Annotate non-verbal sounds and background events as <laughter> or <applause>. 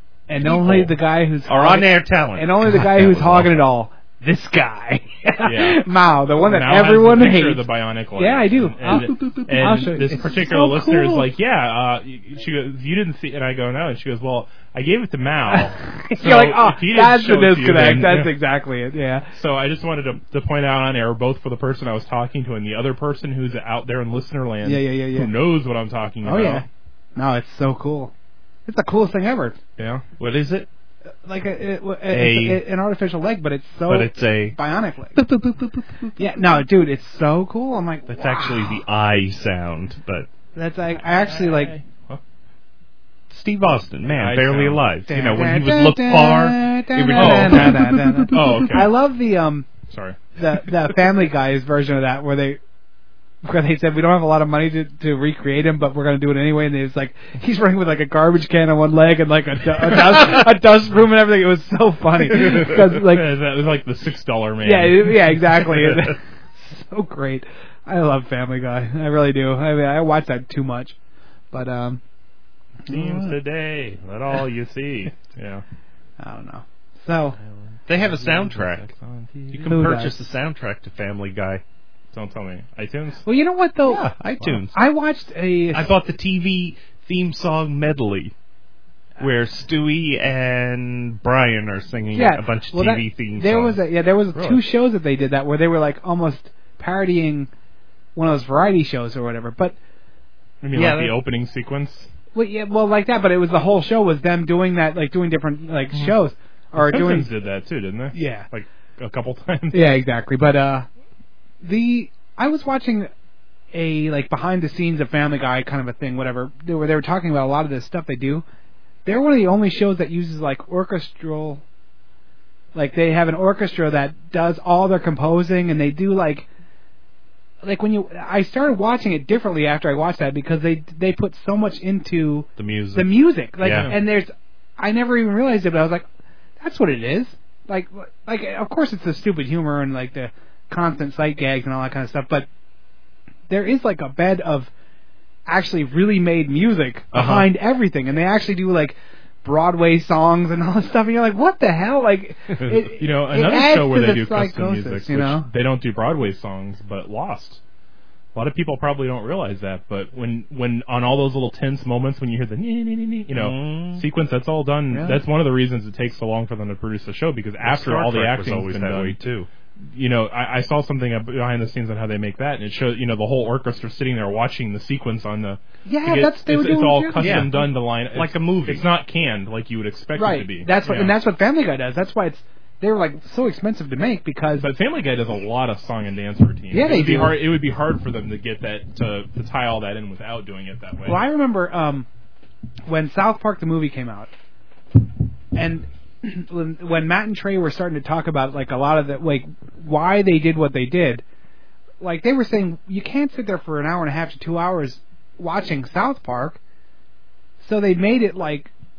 And only people the guy who's are hogging- on-air talent. And only the God, guy <laughs> that who's was hogging awful. it all. This guy. Yeah. <laughs> Mao, the one that Mal has the everyone picture hates. of the bionic leg. Yeah, I do. I'll- And, and I'll show you. this It's particular so listener is cool. like, "Yeah," uh, she goes, "You didn't see," and I go, "No," and she goes, "Well, I gave it <laughs> to Mal." So You're like, oh, if he didn't that's show the it to you, disconnect. then- that's exactly it. Yeah. So I just wanted to, to point out on air, both for the person I was talking to and the other person who's out there in listener land, Yeah, yeah, yeah, yeah. who knows what I'm talking Oh about. yeah. No, it's so cool. It's the coolest thing ever. yeah. What is it? Like a, it- it's A- a- an artificial leg, but it's so But it's a. bionic leg. Yeah, no, dude, it's so cool. I'm like, That's wow. actually the I sound, but that's I, I actually like. Steve Austin, man, I barely sound. alive. You know, when he would look far, it would Oh. Oh, okay. I love the um Sorry. the <laughs> the Family Guy's version of that where they. Where they said we don't have a lot of money to, to recreate him, but we're gonna do it anyway. And it's like he's running with like a garbage can on one leg and like a, du- a dust a dust room and everything. It was so funny because like Yeah, that was like the six dollar man. Yeah, it- yeah, exactly. <laughs> so great. I love Family Guy. I really do. I mean, I watch that too much. But um, Seems today that all you see. Yeah. I don't know. So They have a soundtrack. You can Who purchase does? the soundtrack to Family Guy. Don't tell me iTunes. well, you know what though? Yeah, iTunes. I watched a I bought the TV theme song medley, where Stewie and Brian are singing Ah. yeah a bunch of well, TV that- theme There songs. was a, yeah there was Really? two shows that they did that where they were like almost parodying one of those variety shows or whatever. But I mean, Yeah, like that- the opening sequence. Well, yeah, well, like that, but it was the whole show was them doing that, like doing different like Mm-hmm. shows or doing. Simpsons did that too, didn't they? Yeah. Like <laughs> a couple <laughs> times. Yeah, exactly. But uh, the I was watching a like behind the scenes of Family Guy kind of a thing, whatever. They were they were talking about a lot of this stuff they do. They're one of the only shows that uses like orchestral, like they have an orchestra that does all their composing, and they do like. Like when you, I started watching it differently after I watched that because they they put so much into The music. the music. Like, Yeah. and there's, I never even realized it, but I was like, that's what it is. Like, like of course it's the stupid humor and like the constant sight gags and all that kind of stuff, but there is like a bed of actually really made music Uh-huh. behind everything, and they actually do like. Broadway songs and all this stuff, and you're like, "What the hell?" <laughs> Like, it, you know, it another adds show where to they the do custom psychosis, music, You which know, they don't do Broadway songs, but Lost. A lot of people probably don't realize that, but when when on all those little tense moments when you hear the nee, nee, nee, nee, you know Mm-hmm. Mm. sequence, that's all done. Really? That's one of the reasons it takes so long for them to produce the show because after Star all the Trek was acting's always been that done, way too. you know, I, I saw something up behind the scenes on how they make that, and it showed you know the whole orchestra sitting there watching the sequence on the. yeah, to get- that's they it's, were doing it's all too. custom Yeah. done to line Like it's- a movie. It's not canned like you would expect it to be. right. That's what, Yeah. and that's what Family Guy does. That's why it's they were like so expensive to make because But Family Guy does a lot of song and dance routines. Yeah, it they would Be do. hard, it would be hard for them to get that to, to tie all that in without doing it that way. Well, I remember um, when South Park the movie came out, and <clears throat> when when Matt and Trey were starting to talk about like a lot of the like why they did what they did, like they were saying you can't sit there for an hour and a half to two hours watching South Park, so they made it like.